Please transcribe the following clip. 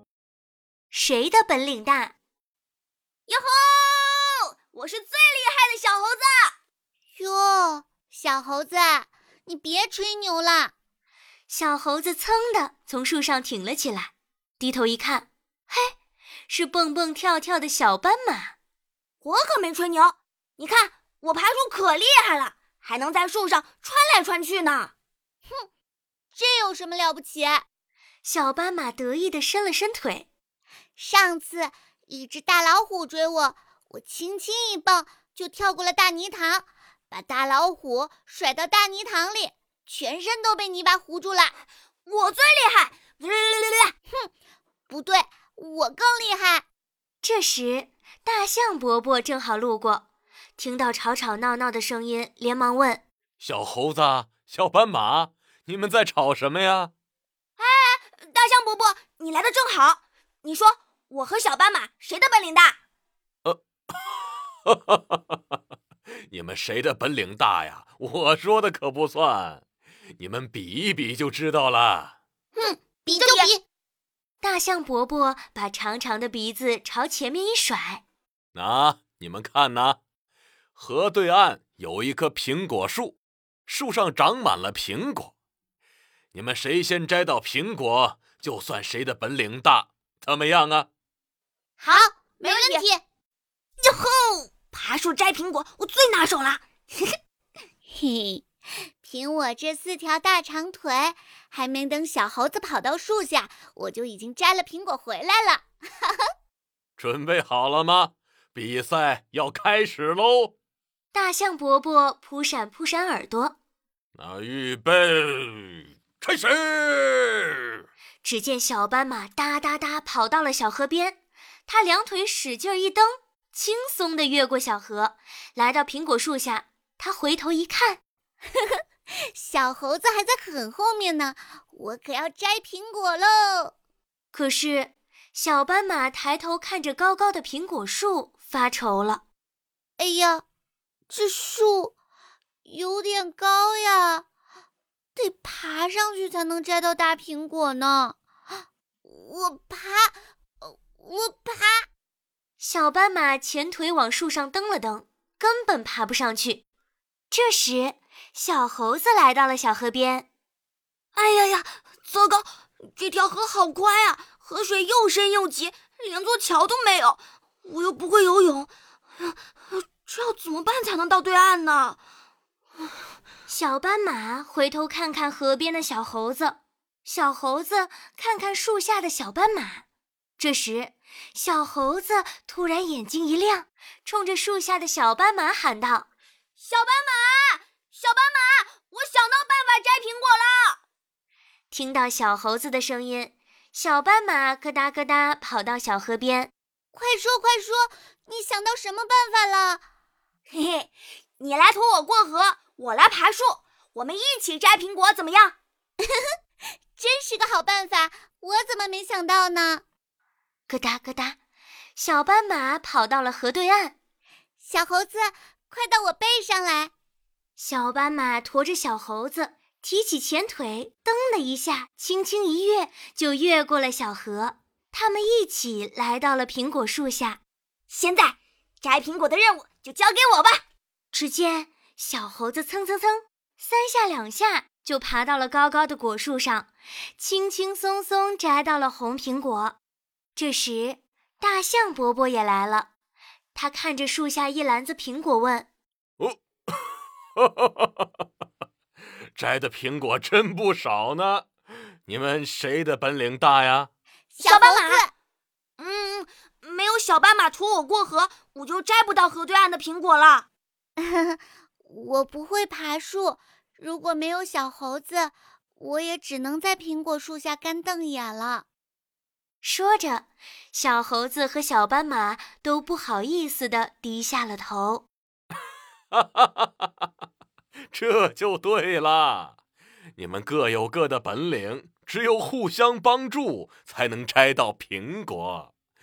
谁的本领大？哟吼！我是最厉害的小猴子。哟，小猴子，你别吹牛了。小猴子噌的从树上挺了起来，低头一看，嘿，是蹦蹦跳跳的小斑马。我可没吹牛，你看我爬树可厉害了，还能在树上穿来穿去呢。哼，这有什么了不起？小斑马得意地伸了伸腿。上次一只大老虎追我，我轻轻一蹦就跳过了大泥塘，把大老虎甩到大泥塘里，全身都被泥巴糊住了。我最厉害！哼，不对，我更厉害。这时，大象伯伯正好路过，听到吵吵闹闹的声音，连忙问：“小猴子，小斑马。”你们在吵什么呀？哎，大象伯伯，你来的正好。你说我和小斑马谁的本领大？呃，哈哈哈哈哈！你们谁的本领大呀？我说的可不算，你们比一比就知道了。哼，比就比。大象伯伯把长长的鼻子朝前面一甩，那你们看呐，河对岸有一棵苹果树，树上长满了苹果。你们谁先摘到苹果，就算谁的本领大，怎么样啊？好，没问题。哟吼，爬树摘苹果，我最拿手了。嘿嘿，凭我这四条大长腿，还没等小猴子跑到树下，我就已经摘了苹果回来了。哈哈，准备好了吗？比赛要开始喽！大象伯伯扑闪扑闪耳朵，那预备。开始！只见小斑马哒哒哒跑到了小河边，它两腿使劲一蹬，轻松地越过小河，来到苹果树下。它回头一看，呵呵，小猴子还在很后面呢，我可要摘苹果喽！可是小斑马抬头看着高高的苹果树，发愁了：“哎呀，这树有点高呀！”爬上去才能摘到大苹果呢。我爬，我爬。小斑马前腿往树上蹬了蹬，根本爬不上去。这时，小猴子来到了小河边。哎呀呀，糟糕！这条河好宽呀，河水又深又急，连座桥都没有。我又不会游泳，这要怎么办才能到对岸呢？小斑马回头看看河边的小猴子，小猴子看看树下的小斑马。这时，小猴子突然眼睛一亮，冲着树下的小斑马喊道：“小斑马，小斑马，我想到办法摘苹果了！”听到小猴子的声音，小斑马咯哒咯哒跑到小河边：“快说快说，你想到什么办法了？”“嘿嘿，你来驮我过河。”我来爬树，我们一起摘苹果，怎么样？真是个好办法，我怎么没想到呢？咯哒咯哒，小斑马跑到了河对岸。小猴子，快到我背上来！小斑马驮着小猴子，提起前腿，蹬的一下，轻轻一跃，就越过了小河。他们一起来到了苹果树下。现在，摘苹果的任务就交给我吧。只见。小猴子蹭蹭蹭，三下两下就爬到了高高的果树上，轻轻松松摘到了红苹果。这时，大象伯伯也来了，他看着树下一篮子苹果，问：“哦，哈哈哈哈哈，摘的苹果真不少呢，你们谁的本领大呀？”小斑马。嗯，没有小斑马驮我过河，我就摘不到河对岸的苹果了。我不会爬树，如果没有小猴子，我也只能在苹果树下干瞪眼了。说着，小猴子和小斑马都不好意思地低下了头。哈哈哈哈哈！这就对了，你们各有各的本领，只有互相帮助才能摘到苹果。